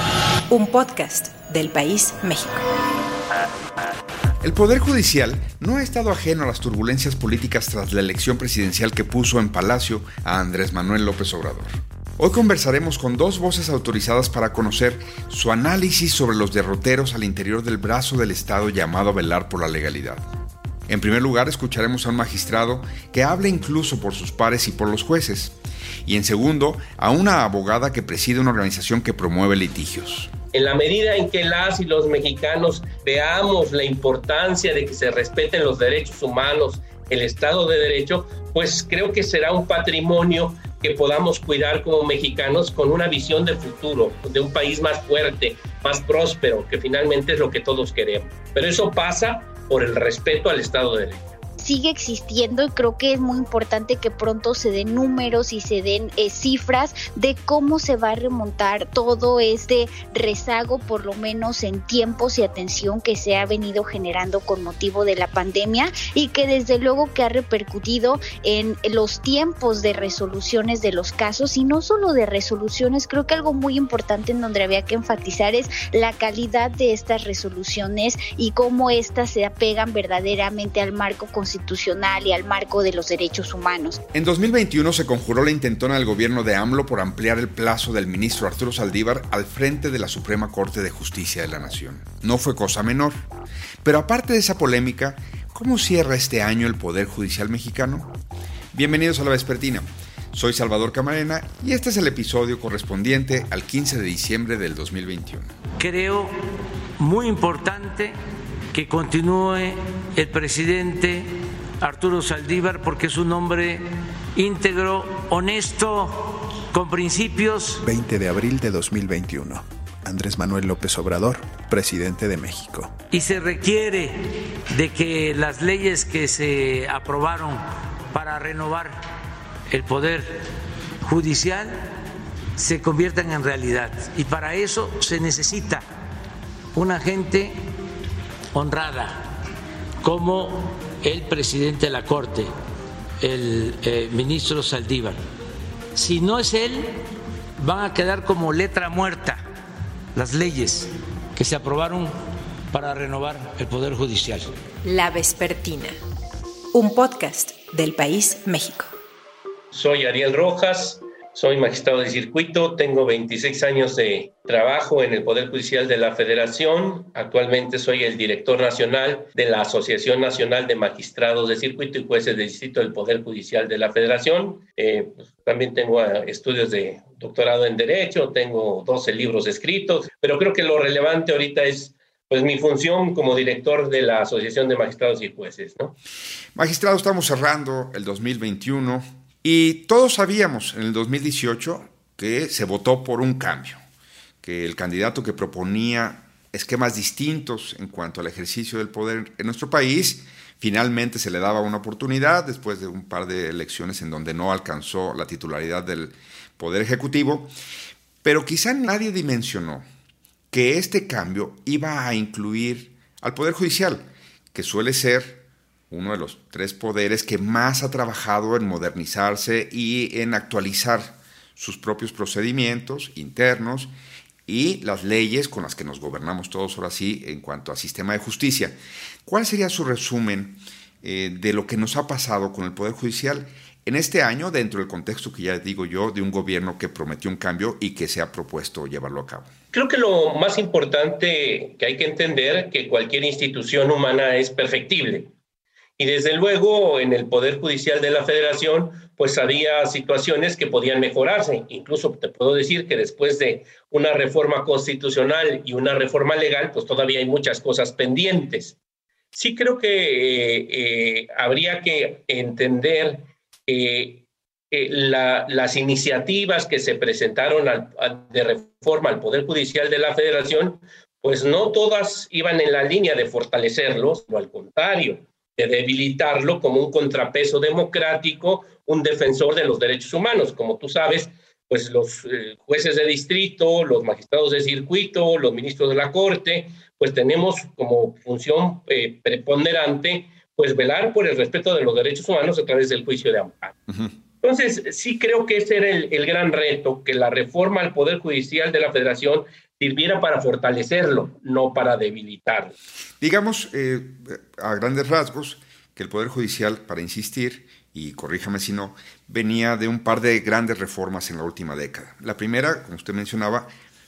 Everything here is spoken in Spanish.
un podcast del País México. El Poder Judicial no ha estado ajeno a las turbulencias políticas tras la elección presidencial que puso en Palacio a Andrés Manuel López Obrador. Hoy conversaremos con dos voces autorizadas para conocer su análisis sobre los derroteros al interior del brazo del Estado llamado a velar por la legalidad. En primer lugar, escucharemos a un magistrado que habla incluso por sus pares y por los jueces. Y en segundo, a una abogada que preside una organización que promueve litigios. En la medida en que las y los mexicanos veamos la importancia de que se respeten los derechos humanos, el Estado de Derecho, pues creo que será un patrimonio que podamos cuidar como mexicanos con una visión de futuro, de un país más fuerte, más próspero, que finalmente es lo que todos queremos. Pero eso pasa por el respeto al Estado de Derecho sigue existiendo y creo que es muy importante que pronto se den números y se den eh, cifras de cómo se va a remontar todo este rezago, por lo menos en tiempos y atención que se ha venido generando con motivo de la pandemia y que desde luego que ha repercutido en los tiempos de resoluciones de los casos y no solo de resoluciones, creo que algo muy importante en donde había que enfatizar es la calidad de estas resoluciones y cómo éstas se apegan verdaderamente al marco constitucional y al marco de los derechos humanos. En 2021 se conjuró la intentona del gobierno de AMLO por ampliar el plazo del ministro Arturo Saldívar al frente de la Suprema Corte de Justicia de la Nación. No fue cosa menor. Pero aparte de esa polémica, ¿cómo cierra este año el Poder Judicial mexicano? Bienvenidos a la Vespertina. Soy Salvador Camarena y este es el episodio correspondiente al 15 de diciembre del 2021. Creo muy importante que continúe el presidente Arturo Saldívar porque es un hombre íntegro, honesto, con principios. 20 de abril de 2021. Andrés Manuel López Obrador, presidente de México. Y se requiere de que las leyes que se aprobaron para renovar el poder judicial se conviertan en realidad. Y para eso se necesita una gente honrada como el presidente de la Corte, el eh, ministro Saldívar. Si no es él, van a quedar como letra muerta las leyes que se aprobaron para renovar el Poder Judicial. La Vespertina, un podcast del País México. Soy Ariel Rojas, soy magistrado de circuito, tengo 26 años de trabajo en el Poder Judicial de la Federación. Actualmente soy el director nacional de la Asociación Nacional de Magistrados de Circuito y Jueces de Distrito del Poder Judicial de la Federación. Eh, pues, también tengo eh, estudios de doctorado en Derecho, tengo 12 libros escritos, pero creo que lo relevante ahorita es pues mi función como director de la Asociación de Magistrados y Jueces, ¿no? Magistrado, estamos cerrando el 2021 y todos sabíamos en el 2018 que se votó por un cambio, que el candidato que proponía esquemas distintos en cuanto al ejercicio del poder en nuestro país, finalmente se le daba una oportunidad después de un par de elecciones en donde no alcanzó la titularidad del Poder Ejecutivo, pero quizá nadie dimensionó que este cambio iba a incluir al Poder Judicial, que suele ser uno de los tres poderes que más ha trabajado en modernizarse y en actualizar sus propios procedimientos internos y las leyes con las que nos gobernamos todos ahora sí en cuanto a sistema de justicia. ¿Cuál sería su resumen eh, de lo que nos ha pasado con el Poder Judicial en este año dentro del contexto que ya digo yo de un gobierno que prometió un cambio y que se ha propuesto llevarlo a cabo? Creo que lo más importante que hay que entender que cualquier institución humana es perfectible y desde luego en el Poder Judicial de la Federación, pues había situaciones que podían mejorarse. Incluso te puedo decir que después de una reforma constitucional y una reforma legal, pues todavía hay muchas cosas pendientes. Sí creo que eh, eh, habría que entender que las iniciativas que se presentaron de reforma al Poder Judicial de la Federación, pues no todas iban en la línea de fortalecerlos, o al contrario, de debilitarlo como un contrapeso democrático, un defensor de los derechos humanos. Como tú sabes, pues los eh, jueces de distrito, los magistrados de circuito, los ministros de la Corte, pues tenemos como función eh, preponderante pues velar por el respeto de los derechos humanos a través del juicio de amparo. Entonces, sí creo que ese era el, gran reto, que la reforma al Poder Judicial de la Federación sirviera para fortalecerlo, no para debilitarlo. Digamos, eh, a grandes rasgos, que el Poder Judicial, para insistir, y corríjame si no, venía de un par de grandes reformas en la última década. La primera, como usted mencionaba,